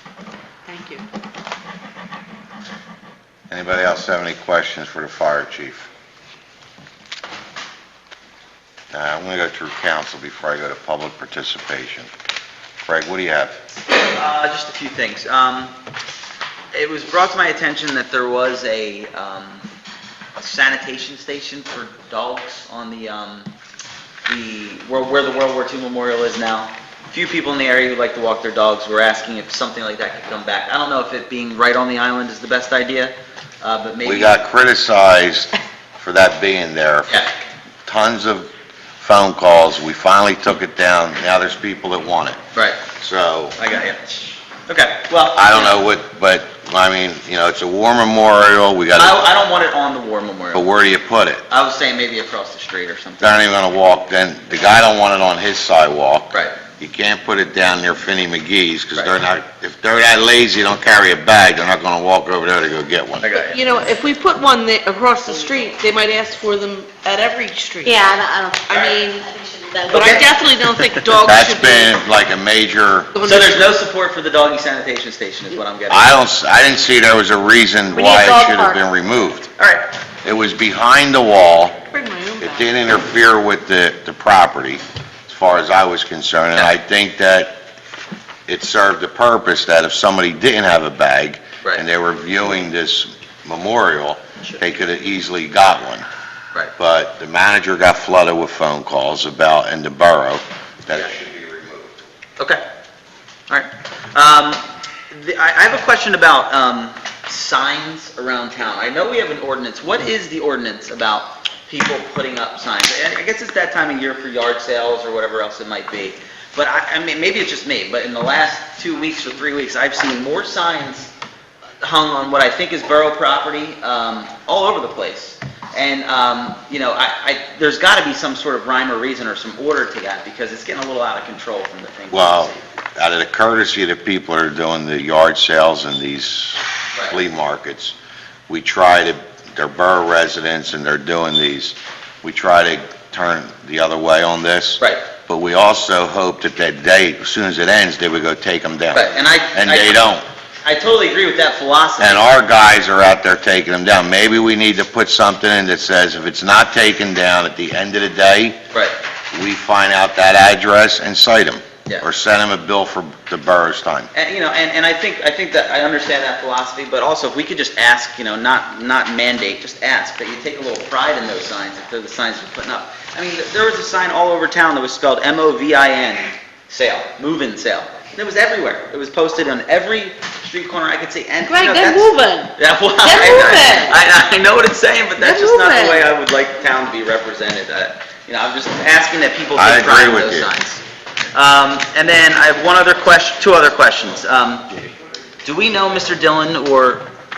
Thank you. Anybody else have any questions for the fire chief? Uh, I'm going to go through council before I go to public participation. Craig, what do you have? Uh, Just a few things. Um, It was brought to my attention that there was a um, a sanitation station for dogs on the, um, the, where where the World War II Memorial is now. Few people in the area who like to walk their dogs were asking if something like that could come back. I don't know if it being right on the island is the best idea, uh, but maybe... We got criticized for that being there. Yeah. Tons of phone calls. We finally took it down. Now there's people that want it. Right, So I got you. Okay, well... I don't know what, but, I mean, you know, it's a war memorial. We got, I I don't want it on the war but memorial. where do you put it? I was saying maybe across the street or something. They're not even gonna walk, then, the guy don't want it on his sidewalk. Right. You can't put it down near Finney McGee's, because they're Right. not, if they're that lazy, don't carry a bag, they're not gonna walk over there to go get one. I got you. You know, if we put one that- across the street, they might ask for them at every street. Yeah, I don't, I don't, I mean, that but I definitely don't think dogs That's should be... been like a major, going So to- there's no support for the doggy sanitation station is what I'm getting. I don't, s- I didn't see there was a reason We need a why it dog should have park. been removed. All right, It was behind the wall, Bring my own it back. didn't interfere with the, the property, as far as I was concerned, and I think that it served the purpose that if somebody didn't have a bag, Right. and they were viewing this memorial, they could have easily got one. right. But the manager got flooded with phone calls about, in the borough, that it should be removed. Okay. All right. Um, the- I I have a question about um, signs around town. I know we have an ordinance. What is the ordinance about people putting up signs? And I guess it's that time of year for yard sales or whatever else it might be. But I, I mean, maybe it's just me, but in the last two weeks or three weeks, I've seen more signs hung on what I think is borough property, um, all over the place. And, um, you know, I, I, there's gotta be some sort of rhyme or reason or some order to that, because it's getting a little out of control from the things. we Well, see. out of the courtesy of the people that are doing the yard sales and these flea markets, we try to, they're borough residents and they're doing these, we try to turn the other way on this. Right. But we also hope that that day, as soon as it ends, they would go take them down. Right, and I- And I- they don't. I totally agree with that philosophy. And our guys are out there taking them down. Maybe we need to put something in that says if it's not taken down at the end of the day, Right, we find out that address and cite them. Yeah. Or send them a bill for the borough's time. and, you know, and, and I think, I think that, I understand that philosophy, but also if we could just ask, you know, not, not mandate, just ask, that you take a little pride in those signs, if they're the signs you're putting up. I mean, th- there was a sign all over town that was spelled M-O-V-I-N, sale, move-in sale, and it was everywhere, it was posted on every street corner I could see, and, you know, Greg, they're that's- moving. Yeah, well, They're moving. I, I, I know what it's saying, but that's They're just not the way moving. I would like the town to be represented. Uh, You know, I'm just asking that people I take pride in agree with those you. signs. Um, and then I have one other question, two other questions. Um, do we know, Mr. Dillon or